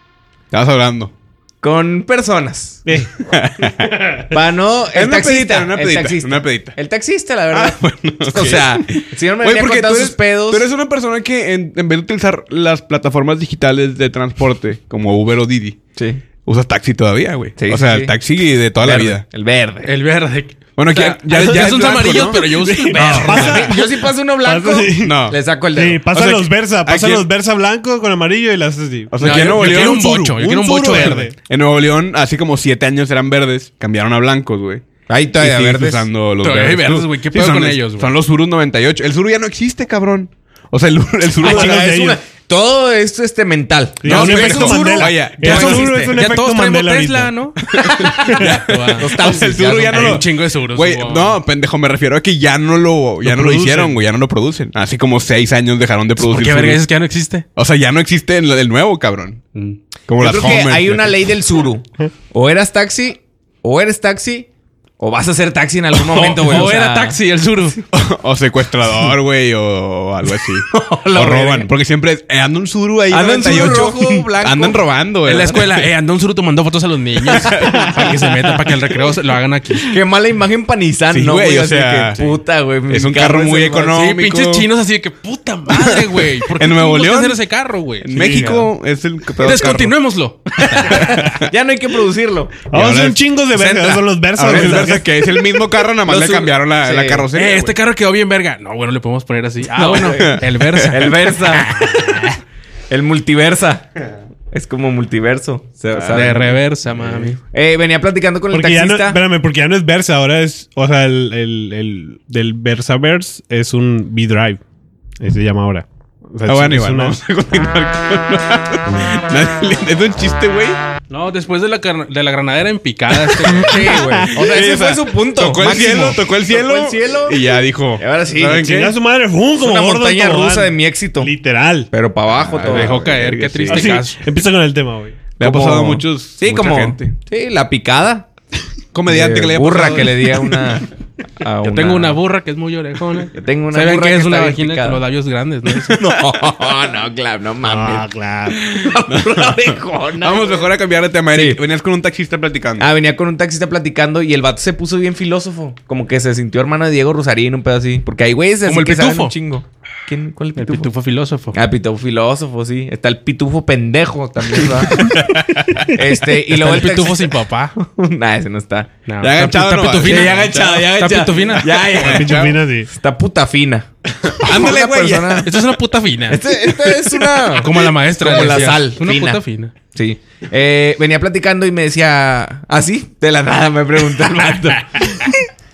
Estabas hablando. con personas. Para no. Era El una taxista. pedita, una el pedita, taxista. una pedita. El taxista, la verdad. Ah, bueno, O ok. sea, si no me Oye, venía porque tú contando eres, sus pedos. tú eres una persona que en, en vez de utilizar las plataformas digitales de transporte como Uber o Didi, Sí. usas taxi todavía, güey. Sí, o sí, sea, sí. el taxi de toda la Verde, vida. El verde. El verde. Bueno, O sea, que ya, ya, esos ya es son blanco, amarillos, ¿no? pero yo uso el Verde. verde. pasa- Yo si paso uno blanco, Pasa- sí. No. le saco el dedo. Sí, pasa O sea, los Versa, pasa aquí- los Versa blanco con amarillo y las haces así. O sea, No, que en yo- Nuevo yo León. quiero un bocho, yo quiero un suru bocho verde. En Nuevo León, así como siete años eran verdes, cambiaron a blancos, güey. Ahí todavía Y sigues verdes. usando los Todavía hay verdes, tú. güey. ¿Qué Sí, pedo son- con ellos, güey? Son los Surus 98. El Suru ya no existe, cabrón. O sea, el, el Suru... Ah, O sea, chingas de es ellos. una- todo esto este mental. Sí, No, es un pero efecto es un suru. Mandela. Vaya, Ya ya es un suru, existe. es un Ya efecto todos traemos Mandela Tesla, ahorita. ¿no? Los Wow. taxis, el sur ya no Hay lo- un chingo de seguros. Güey, wow. no, pendejo, me refiero a que ya no lo, ya no lo Lo producen. hicieron, güey. Ya no lo producen. Así como seis años dejaron de ¿Por producir qué verga Surus. dices que ya no existe? O sea, ya no existe el, el nuevo, cabrón. Mm. Como Yo las creo que Homer, hay güey. una ley del suru. O eras taxi, o eres taxi, o vas a ser taxi en algún momento, güey. o, sea, era taxi, el suru. O secuestrador, güey, o algo así. la o roban. verga. Porque siempre es, eh, anda un suru ahí. Anda un suru 98. rojo, blanco. Andan robando, güey. En la escuela, eh, anda un suru tomando fotos a los niños para que se metan, para que el recreo se- lo hagan aquí. Qué mala imagen panizán, Sí, ¿no, güey? güey? O Así sea, que, sí. puta, güey. mi Es un carro muy el más- económico. Sí, pinches chinos así de que puta madre, güey. ¿Por qué En Nuevo tuvimos que León. hacer ese carro, güey? En México es el que peor Descontinuémoslo. Sí, ya no hay que producirlo. Y ahora Ahora es son chingos de verga, Senta. son los carro. Versa, Ahora es el güey. Versa, que es el mismo carro, nada más Los le sur- cambiaron la, sí. la carrocería. Eh, este güey. carro quedó bien verga. No, bueno, le podemos poner así. Ah, bueno, el Versa. El versa. el multiversa. Es como multiverso. se- Ah, De sabe. reversa, mami. Eh, venía platicando con Porque el ya no, taxista. espérame, porque ya no es Versa, ahora es, o sea, el, el, el del Versaverse es un B-Drive. Así se llama ahora. O sea, Ah, bueno, es igual. una- Vamos a continuar con... Nadie le- es un chiste, güey. No, después de la, car- de la granadera en picada. este, Sí, güey. O sea, Sí, ese o sea, fue su punto. Tocó el máximo. cielo, tocó el cielo. Tocó el cielo. Y ya dijo. Y ahora sí, ¿saben qué? Chinga su madre, ¡fum! Es Como una gordo en montaña tobogán. rusa de mi éxito. Literal. Pero para abajo Ah, todo. dejó güey, caer, qué sí. triste Así, este caso. empieza con el tema, güey. Le ha Como- pasado a muchos. Sí, mucha como. gente. Sí, la picada. Comediante De que le haya burra pasado. que le di a una. a Yo tengo una burra que es muy orejona. Yo tengo una ¿Saben burra qué que es está una bien vagina picada? con los labios grandes? ¿no? No, no, claro, no Ah, mames. Ah, claro. Burra orejona. Vamos mejor a cambiar de tema, Eric. Sí. Venías con un taxista platicando. Ah, venía con un taxista platicando y el vato se puso bien filósofo. Como que se sintió hermano de Diego Rosarín, un pedo así. Porque hay güeyes así Como el que saben Pitufo. un chingo. ¿Quién? ¿Cuál El pitufo? pitufo filósofo. Ah, pitufo filósofo, sí. Está el pitufo pendejo también, ¿verdad? este, y Y luego el pitufo sin taxista- papá. nah, ese no está. No, Ya agachado, está, no, está pitufina. sí, ya agachado, ya Está agachado. pitufina. Ya, ya. Pinche mina, sí. Está puta fina. Ándale, Una güey. ya. persona- Esto es una puta fina. Este, esta es una. Como la maestra. Como la decía. sal, Una fina. puta fina. Sí. Eh, venía platicando y me decía, ¿así? de la nada me preguntó el vato.